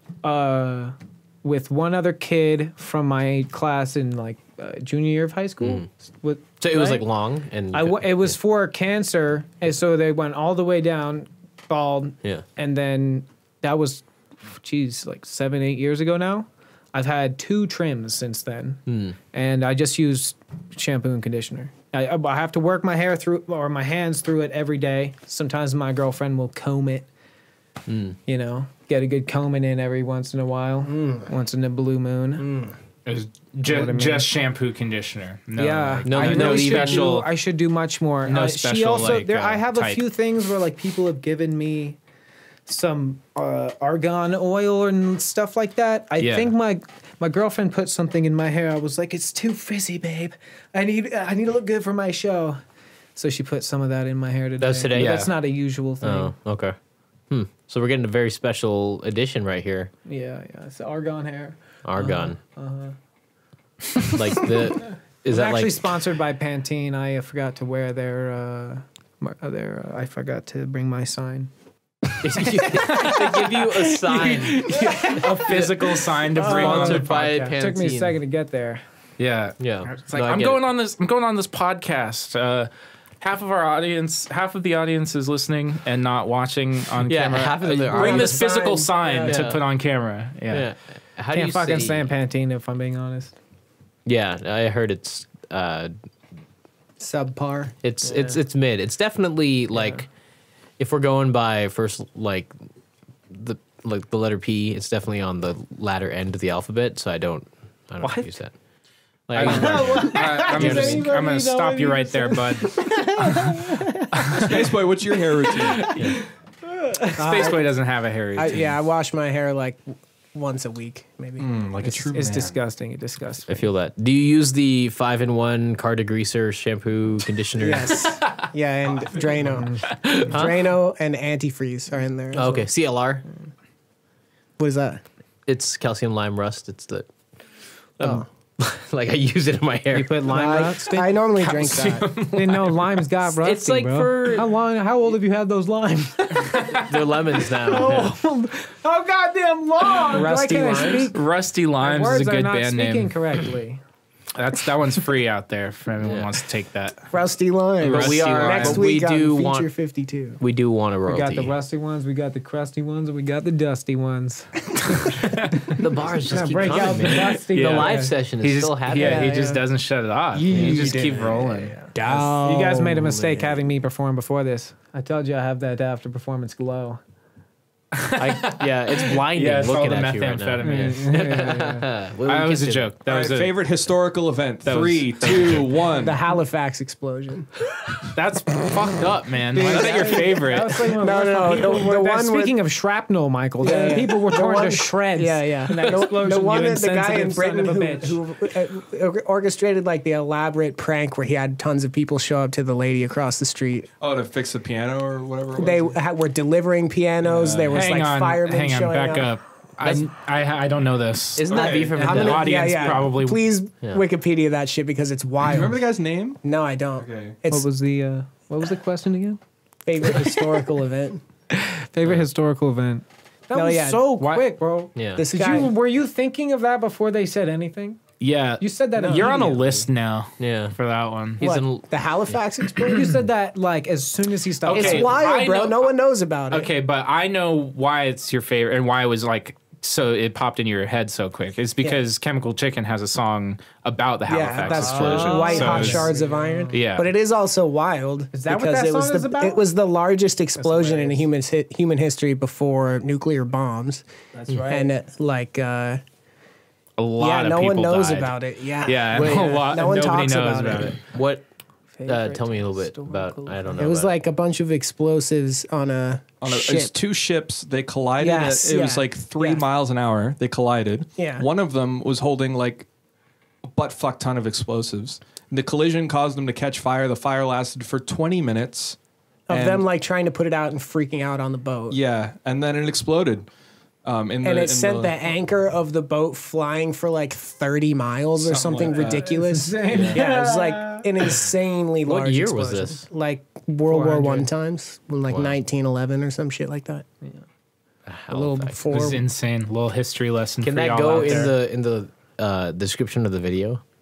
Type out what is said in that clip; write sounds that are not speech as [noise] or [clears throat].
uh, with one other kid from my class in like uh, junior year of high school. With, So it was right? like long and. I w- it was for cancer, and so they went all the way down, bald. Yeah. And then that was, geez, like seven, eight years ago now. I've had two trims since then, and I just use shampoo and conditioner. I, I have to work my hair through or my hands through it every day. Sometimes my girlfriend will comb it. You know, get a good combing in every once in a while, once in a blue moon. It was ju- mean? just shampoo conditioner. No, yeah, like, no, I no, really no should special- Do, I should do much more. No Uh, she special, also like, there. uh, I have a type. few things where like people have given me some uh, argon oil and stuff like that. I Yeah. think my my girlfriend put something in my hair. I was like, it's too frizzy, babe. I need I need to look good for my show. So she put some of that in my hair today. was today? But Yeah. That's not a usual thing. Oh, okay. Hmm. So we're getting a very special edition right here. Yeah, yeah. It's argon hair. Argon. Uh-huh. Like [laughs] the. Is I'm that Uh-huh. actually like? sponsored by Pantene. I uh, forgot to wear their uh, mar- uh, their. Uh, I forgot to bring my sign. they give you a [laughs] sign [laughs] a physical sign to [laughs] bring on the sponsored by podcast. Pantene. Took me a second to get there. Yeah, Yeah. It's like No, I I'm get going it. on this. I'm going on this podcast. Uh, half of our audience, half of the audience is listening and not watching on Yeah, camera. half of them Uh, are Bring on this the physical sign sign. Yeah. to put on camera. Yeah. Yeah. How do Can't you fucking say- stand Pantene if I'm being honest. Yeah, I heard it's uh, Subpar. It's it's it's mid. It's definitely like if we're going by first like the like the letter P, it's definitely on the latter end of the alphabet, so I don't I don't use that. [laughs] Like, I don't- I, am Does just, I'm anybody gonna know stop what you you right there, bud. Space boy, what's your hair routine? Spaceboy doesn't have a hairy. I, teeth. yeah, I wash my hair like w- once a week, maybe. Mm. like a true It's disgusting. It disgusts I me. feel that. Do you use the five in one car degreaser shampoo conditioner? [laughs] Yes. yeah, and Drano, Drano, and antifreeze are in there. as Oh, okay, well. CLR. What is that? It's calcium lime rust. It's the um, [laughs] like I use it in my hair. You put lime I, rocks? I normally drink that. Didn't know lime's got rusty, [laughs] it's like bro. for- how long? How old have you had those [laughs] limes? [laughs] They're lemons now. yeah. Oh, how goddamn long? Rusty Why can't I limes? speak? Rusty Limes Words is a are good not band speaking name. [clears throat] correctly. That's that one's free out there if anyone Yeah. wants to take that. Rusty lime. But Rusty we are. lime. Next but week we on do Feature want. 52. We do want a royalty. We got the rusty ones, we got the crusty ones, and we got the dusty ones. The bars just [laughs] keep Break coming, out the man. dusty. Yeah. The ones. live session is He just, still yeah, happening. he Yeah, just yeah. doesn't shut it off. He just keep rolling. You guys made a mistake having me perform before this. I told you I have that after performance glow. I, yeah, it's blinding Yeah, it's all looking the at you right [laughs] now. [laughs] methamphetamine. Uh, we- we That was a can do- joke. That was a, Favorite historical event? was- Three, two, [laughs] one. The Halifax explosion. That's fucked up, man. Why is that your favorite? no, No, no, no. The, the one with, speaking of shrapnel, Michael, the Yeah, yeah. people were torn to one- shreds. yeah, yeah. in that explosion, the one you that the guy in insensitive son Britain of a bitch. who, who uh, orchestrated like the elaborate prank where he had tons of people show up to the lady across the street. oh, to fix the piano or whatever. It was? They ha- were delivering pianos. there was Hang like on, firemen hang on, showing back up. up. I, I I don't know this. Isn't that Okay. beef from I'm gonna- Vendetta? audience probably- Please Wikipedia that shit because it's wild. Remember the guy's name? no, I don't. Okay. It's What was the uh, what was the question again? [laughs] favorite historical event. Favorite historical event. That No, was yeah. so Why- quick, bro. Yeah. This Did guy. you were you thinking of that before they said anything? yeah, You said that. you're on a immediately. list now [laughs] Yeah. for that one. He's what, in- the Halifax explosion. You said that like as soon as he stopped. Okay. It's wild, I bro. know- no one knows about it. Okay, but I know why it's your favorite and why it was like so it popped into your head so quick. It's because Chemical Chicken has a song about the Halifax Yeah, that's explosion. White So hot it's- shards of iron. Yeah. but it is also wild Is that what that it was song the is about? it was the largest explosion in human hi- human history before nuclear bombs. That's right. And uh, like, uh, A lot yeah, of no one people knows died. about it. Yeah, Yeah, [laughs] and a lot. no one nobody talks knows about it. it. What uh, tell me a little bit about. I don't know. It was about like a bunch of explosives on a, On a, ship. it's two ships. They collided. Yes, at, it was yeah, like three yeah. miles an hour. They collided. Yeah. One of them was holding like a butt fuck ton of explosives. The collision caused them to catch fire. The fire lasted for 20 minutes. of and- them like trying to put it out and freaking out on the boat. Yeah, and then it exploded. Um, in And the, it sent in the, the, anchor of the boat flying for like 30 miles or something Something like that. ridiculous. Yeah. it was like an insanely What large. year was explosion. this? Like World 400. War One times, when, like Wow. Oh, 1911 or some shit like that. A little Halifax. It before. was insane. little history lesson. Can for that y'all go out in there. the in the uh, description of the video?